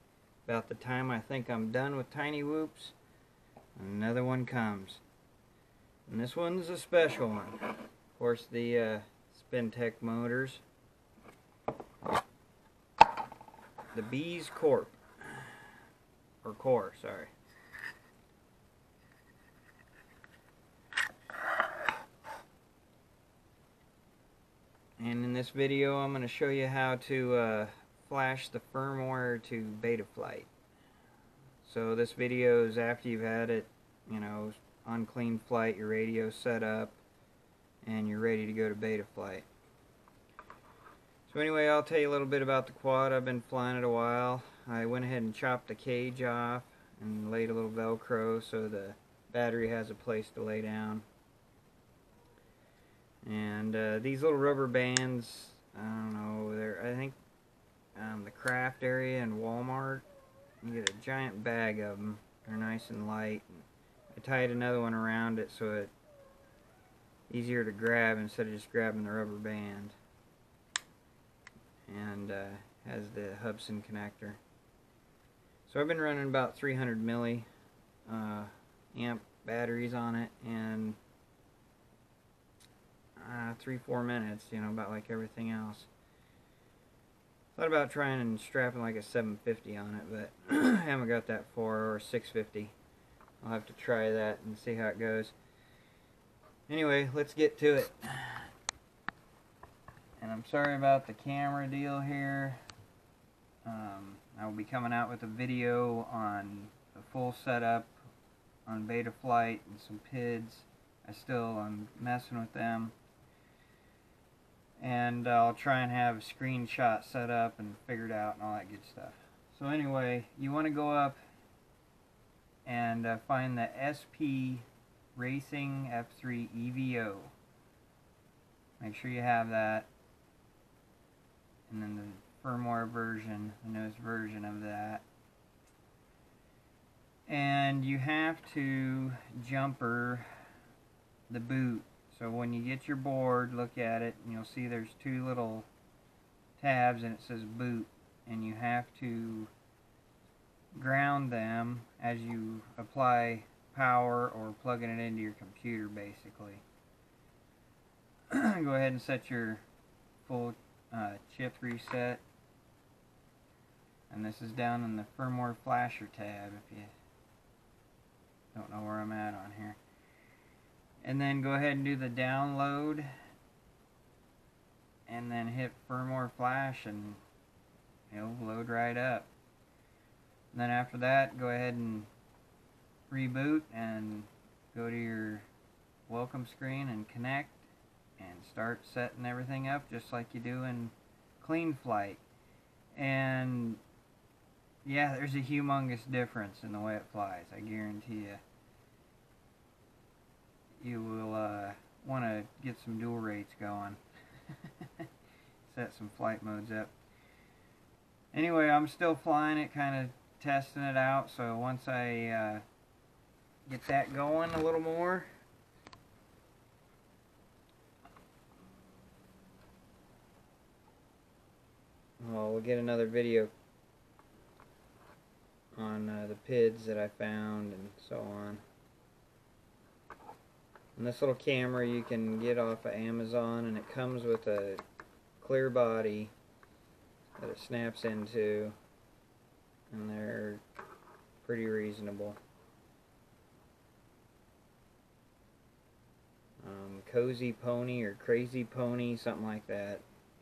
About the time I think I'm done with Tiny Whoops, another one comes. And this one's a special one. Of course, the uh, Spintech motors. The Bees Corp. Or Core, sorry. And in this video I'm going to show you how to uh, flash the firmware to Betaflight. So this video is after you've had it, you know, on Cleanflight, your radio set up, and you're ready to go to Betaflight. So anyway, I'll tell you a little bit about the quad. I've been flying it a while. I went ahead and chopped the cage off and laid a little Velcro so the battery has a place to lay down. And uh, these little rubber bands, I don't know, they're, I think um, the craft area in Walmart, you get a giant bag of them. They're nice and light. I tied another one around it so it's easier to grab instead of just grabbing the rubber band. And uh, has the Hubsan connector. So I've been running about 300 milli uh, amp batteries on it and three, four minutes, you know, about like everything else. Thought about trying and strapping like a 750 on it, but I haven't got that far, or 650. I'll have to try that and see how it goes. Anyway, let's get to it. And I'm sorry about the camera deal here. Um, I will be coming out with a video on the full setup on Betaflight and some PIDs. I still am messing with them and I'll try and have a screenshot set up and figured out and all that good stuff. So anyway, you want to go up and uh, find the SP Racing F3 EVO. Make sure you have that. And then the firmware version, the newest version of that. And you have to jumper the boot so when you get your board, look at it, and you'll see there's two little tabs, and it says boot, and you have to ground them as you apply power or plugging it into your computer, basically. Go ahead and set your full uh, chip reset. And this is down in the firmware flasher tab if you don't know where I'm at on here and then go ahead and do the download. And then hit firmware flash and it'll load right up. And then after that go ahead and reboot and go to your welcome screen and connect and start setting everything up just like you do in Cleanflight. And yeah there's a humongous difference in the way it flies I guarantee you you will uh, want to get some dual rates going. Set some flight modes up. Anyway, I'm still flying it, kind of testing it out, so once I uh, get that going a little more, well, we'll get another video on uh, the PIDs that I found and so on. And this little camera you can get off of Amazon and it comes with a clear body that it snaps into and they're pretty reasonable. Um, Cozy Pony or Crazy Pony, something like that.